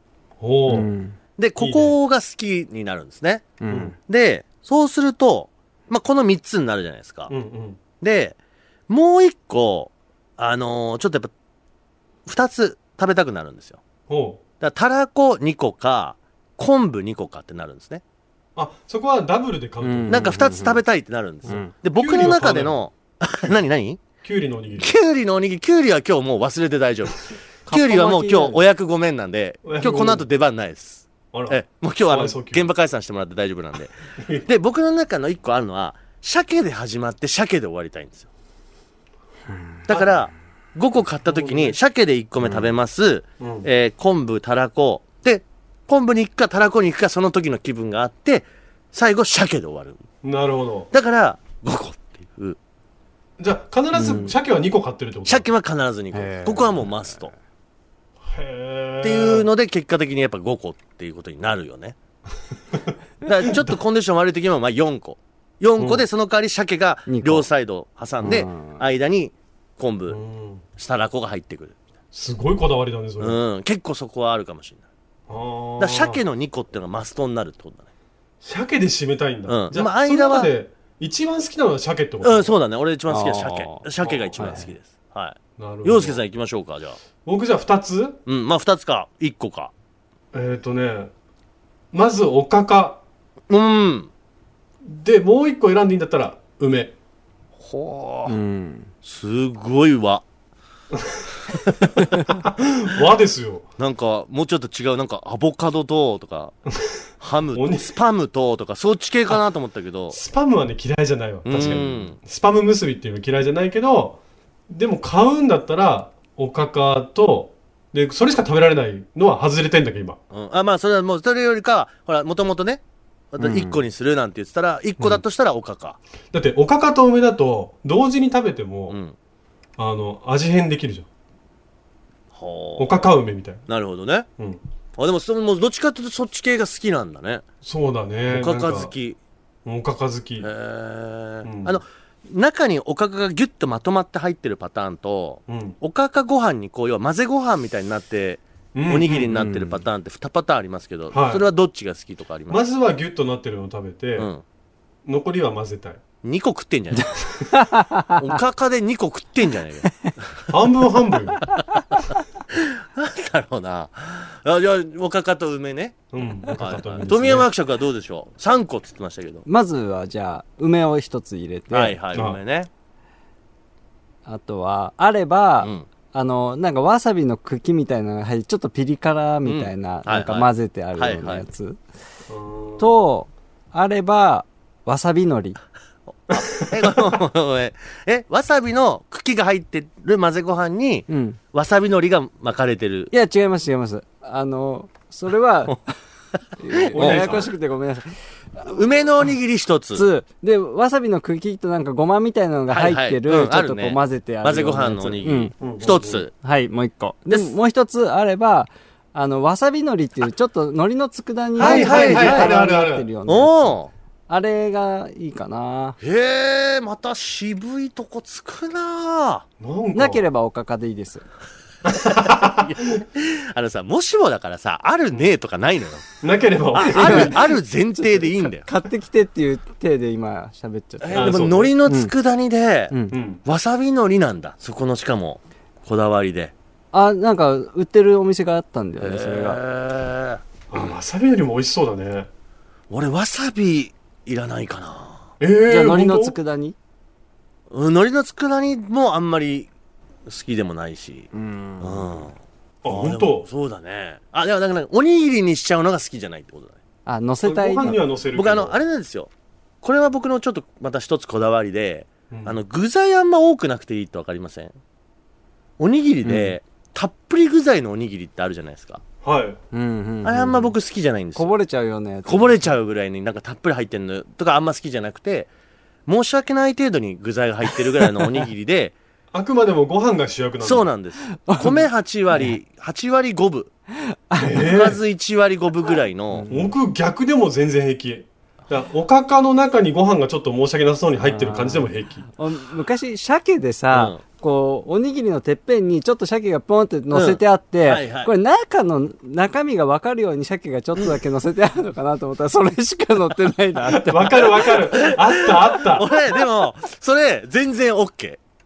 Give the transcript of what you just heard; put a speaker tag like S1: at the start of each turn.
S1: お
S2: う
S1: お
S2: ん。
S3: で、ここが好きになるんですね。
S2: うんん。
S3: で、そうすると、まあ、この3つになるじゃないですか。
S1: うんうん
S3: で、もう1個、あのーちょっとやっぱ、2つ食べたくなるんですよ。
S1: おう
S3: だから、たらこ2個か、昆布2個かってなるんですね。
S1: あそこはダブルで買うと
S2: うん
S3: なんか2つ食べたいってなるんですよ。
S2: うん
S3: で、僕の中での、 何何
S1: きゅうりのおにぎり
S3: キュウリのおにぎり、キュウリは今日もう忘れて大丈夫。
S2: カ
S3: キュウ
S2: ッパ巻き
S3: リはもう
S2: にな
S3: 今
S2: る
S3: 日お役ごめんなんで、
S1: お
S3: 今
S1: 役
S3: 日
S1: ごめん
S3: この後出番ないです。
S1: あら
S3: え、もう今日はあ
S1: か
S3: の、
S1: わいそうキュウリ
S3: 現場解散してもらって大丈夫なんで。で、僕の中の1個あるのは、鮭で始まって鮭で終わりたいんですよ。だから、5個買った時に、鮭で1個目食べます。
S1: うん
S3: えー昆布、たらこ。で、昆布に行くか、たらこに行くか、その時の気分があって、最後、鮭で終わる。
S1: なるほど
S3: だから、5個っていう。
S1: じゃあ必ず鮭は2個買ってるってこと
S3: 鮭は必ず2個
S2: へ
S3: で
S2: ー
S3: す。ここはもうマスト。
S1: へー
S3: っていうので、結果的にやっぱ5個っていうことになるよね。だからちょっとコンディション悪い時はまあ4個。4個でその代わり鮭が
S2: 二個
S3: 両サイド挟んで
S2: うん、
S3: 間に昆
S1: う
S3: 布、
S1: ん
S3: たらこが入ってくる。
S1: すごいこだわりだねそれあ
S3: うん、結構そこはあるかもしれない。
S1: ー
S3: だから鮭の2個っていうのがマストになるってことだね。
S1: 鮭で締めたいんだ
S3: うん
S1: じゃ
S3: まあ
S1: あその
S3: 間は
S1: 中で一番好きなのは鮭ってこと
S3: うん、そうだね。俺一番好きは
S2: あ
S3: 鮭。
S2: ー
S3: 鮭が一番好きです。は
S1: なるほ
S3: い。
S1: ど
S3: 洋介さん行きましょうか、じゃあ。
S1: 僕じゃあ2つ
S3: うん、まあ2つか、1個か。
S1: えっ、ー、とねまずおかか
S3: うん。
S1: でもう一個選んでいいんだったら梅
S3: ほう
S2: うん。
S3: すごいわ
S1: 和ですよ。
S3: なんかもうちょっと違うなんかアボカドと とかハム
S1: おに
S3: スパムととかそっち系かなと思ったけど
S1: スパムはね、嫌いじゃないわ。確か
S3: う
S1: に
S3: ん。
S1: スパム結びっていうの嫌いじゃないけど、でも買うんだったら、おかかと、で、それしか食べられないのは外れてんだけど、今。
S3: うん、あまあそれはもうそれよりかほらもともとねまた
S2: うん
S3: 1個にするなんて言ってたら1個だとしたらおかか、
S1: だって、おかかと梅だと、同時に食べて
S3: う
S1: も、
S3: ん
S1: あの、味変できるじゃん。お
S3: ほ
S1: かか梅みたいな。
S3: うなるほどね
S1: うん。
S3: あでもそのもうどっちかというとそっち系が好きなんだね、
S1: そうだね。
S3: おかか
S1: なん
S3: 好。き
S1: おかか好き
S3: へえ、。
S1: うん
S3: あの中におかかがギュッとまとまって入ってるパターンと
S1: うん。
S3: おかかご飯にこう要は混ぜご飯みたいになって
S1: うん
S3: おにぎりになってるパターンって2パターンありますけど、
S1: はい
S3: それはどっちが好きとかあります
S1: まずはギュッとなってるのを食べて、
S3: うん、
S1: 残りは混ぜたい。
S3: 2個食って んじゃないおかかで2個食ってんじゃないか
S1: 半分半分よ。
S3: だろうなあじゃあおかかと梅ね
S1: うん。おかかと梅ですね、
S3: 富山伯爵はどうでしょう3個って言ってましたけど
S2: まずはじゃあ、梅を一つ入れて、
S3: はいはい
S1: あ
S3: 梅ね
S2: あとは、あれば、
S3: うん
S2: あの、なんかわさびの茎みたいなのが入り、ちょっとピリ辛みたいな、
S3: うん
S2: なんか
S3: はいはい
S2: 混ぜてあるようなやつ。
S1: うん
S2: と、あれば、わさび海苔。
S3: えごめんごめんごめんえわさびの茎が入ってる混ぜご飯に
S2: うん。
S3: わさびのりが巻かれてる
S2: いや、違います、違います。あの、そ れは、ややこしくてごめんなさい。
S3: 梅のおにぎり1つ
S2: つで、わさびの茎となんかごまみたいなのが入ってる、
S3: はいはいうん
S2: ちょっと
S3: ある
S2: こ
S3: ね
S2: う混ぜてある
S3: 混ぜ
S2: よ
S3: ご
S2: うなや
S3: 飯
S2: つ
S3: のおにぎ
S2: う
S3: り
S2: ん
S3: 1つ
S2: はい、もう一個。
S3: で
S2: ですも、う一つあれば、あの、わさび海苔っていう、ちょっと海苔の佃煮が
S1: はいはいはい
S2: 入って
S1: あるあるある
S2: 入ってるようなやつ
S3: おお
S2: あれがいいかな。
S3: へえまた渋いとこつくな
S1: なんか
S2: なければおかかでいいです。
S3: あのさもしもだからさあるねえとかないのよ
S1: なければ
S3: ああるある前提でいいんだよ
S2: 買ってきてっていう体で今喋っちゃった。
S3: え
S1: あ
S3: でも
S1: そう
S3: 海苔の佃煮で、
S2: うん
S1: う。ん。
S3: わさび海苔なんだそこのしかもこだわりで
S2: あ、なんか、売ってるお店があったんだよね、それが。
S3: へえ
S1: あ、わさびよりも美味しそうだね。
S3: 俺わさびいらないかな
S1: ええ
S2: じゃあ、海苔の
S1: 本当
S2: 佃煮
S3: うん海苔の佃煮もあんまり好きでもないし
S2: うん
S3: うんあ
S1: あ、本
S3: でも
S1: 当。
S3: そうだねあでもだからおにぎりにしちゃうのが好きじゃないってことだね
S2: あ、乗せたい
S1: ご
S2: な。
S1: 飯には乗せるけど。
S3: 僕あのあれなんですよこれは僕のちょっとまた一つこだわりで、
S1: うん
S3: あの具材あんま多くなくていいって分かりませんおにぎりで、たっぷり具材のおにぎりってあるじゃないですか
S1: はい。
S2: うんうんうん
S3: あれあんま僕好きじゃないんですよ
S2: こぼれちゃうようなやつ。
S3: こぼれちゃうぐらいになんかたっぷり入ってんのとかあんま好きじゃなくて申し訳ない程度に具材が入ってるぐらいのおにぎりで
S1: あくまでもご飯が主役なんだ。
S3: そうなんです米8割8割5分お
S1: え
S3: かず1割5分ぐらいの
S1: え僕逆でも全然平気。だからおかかの中にご飯がちょっと申し訳なさそうに入ってる感じでも平気。
S2: お昔、鮭でさ、こう、おにぎりのてっぺんにちょっと鮭がポンって乗せてあって、
S3: うんはいはい
S2: これ中の中身がわかるように鮭がちょっとだけ乗せてあるのかなと思ったら、それしか乗ってないな って。
S1: わかるわかる。あったあった。
S3: 俺でもそれ全然 OK